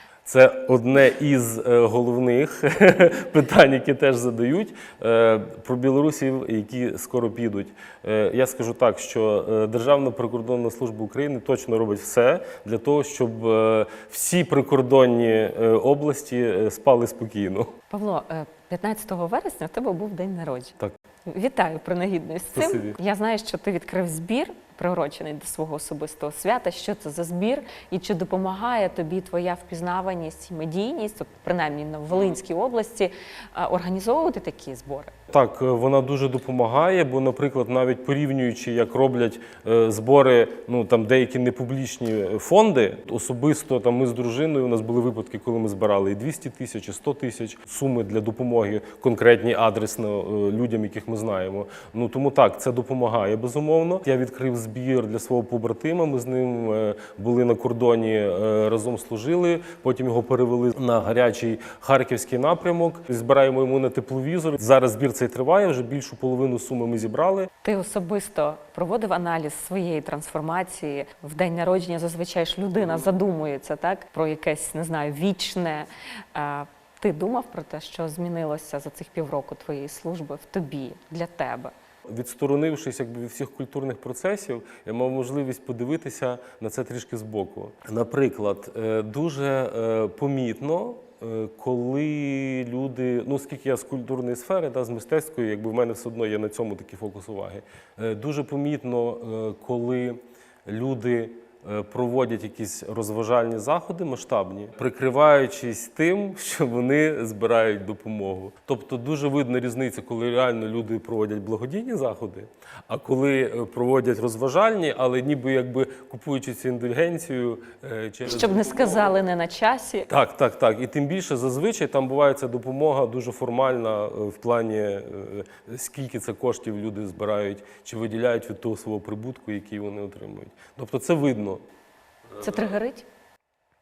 Це одне із е, головних питань, які теж задають Е, про білорусів, які скоро підуть. Е, Я скажу так, що Державна прикордонна служба України точно робить все для того, щоб всі прикордонні області спали спокійно. Павло, е, 15 вересня в тебе був день народження. Так. Вітаю принагідно з цим. Спасибі. Я знаю, що ти відкрив збір, приурочений до свого особистого свята. Що це за збір і чи допомагає тобі твоя впізнаваність і медійність, тобто принаймні на Волинській області, е, організовувати такі збори? Так, е, вона дуже допомагає, бо, наприклад, навіть порівнюючи, як роблять е, збори, ну там деякі непублічні фонди, особисто там ми з дружиною. У нас були випадки, коли ми збирали і 200 тисяч, і 100 тисяч суми для допомоги конкретні адресно е, людям, яких ми знаємо. Ну тому так, це допомагає безумовно. Я відкрив збір для свого побратима. Ми з ним були на кордоні разом служили. Потім його перевели на гарячий харківський напрямок. Збираємо йому на тепловізор. Зараз збір цей триває. Вже більшу половину суми ми зібрали. Ти особисто проводив аналіз своєї трансформації в день народження. Зазвичай ж людина задумується так про якесь не знаю вічне. Ти думав про те, що змінилося за цих півроку твоєї служби в тобі для тебе? Відсторонившись якби від всіх культурних процесів, я мав можливість подивитися на це трішки збоку. Наприклад, е, дуже е, помітно. Е, Коли люди, ну скільки я з культурної сфери, да, з мистецької, якби в мене все одно є на цьому такий фокус уваги. е, Дуже помітно, е, коли люди проводять якісь розважальні заходи масштабні, прикриваючись тим, що вони збирають допомогу. Тобто дуже видно різниця, коли реально люди проводять благодійні заходи, а коли е, проводять розважальні, але ніби якби купуючи цю індульгенцію е, через Щоб не сказали не на часі. так, так, так. І тим більше зазвичай там буває ця допомога дуже формальна е, в плані е, скільки це коштів люди збирають чи виділяють від того свого прибутку, який вони отримують. Тобто це видно. Це тригерить?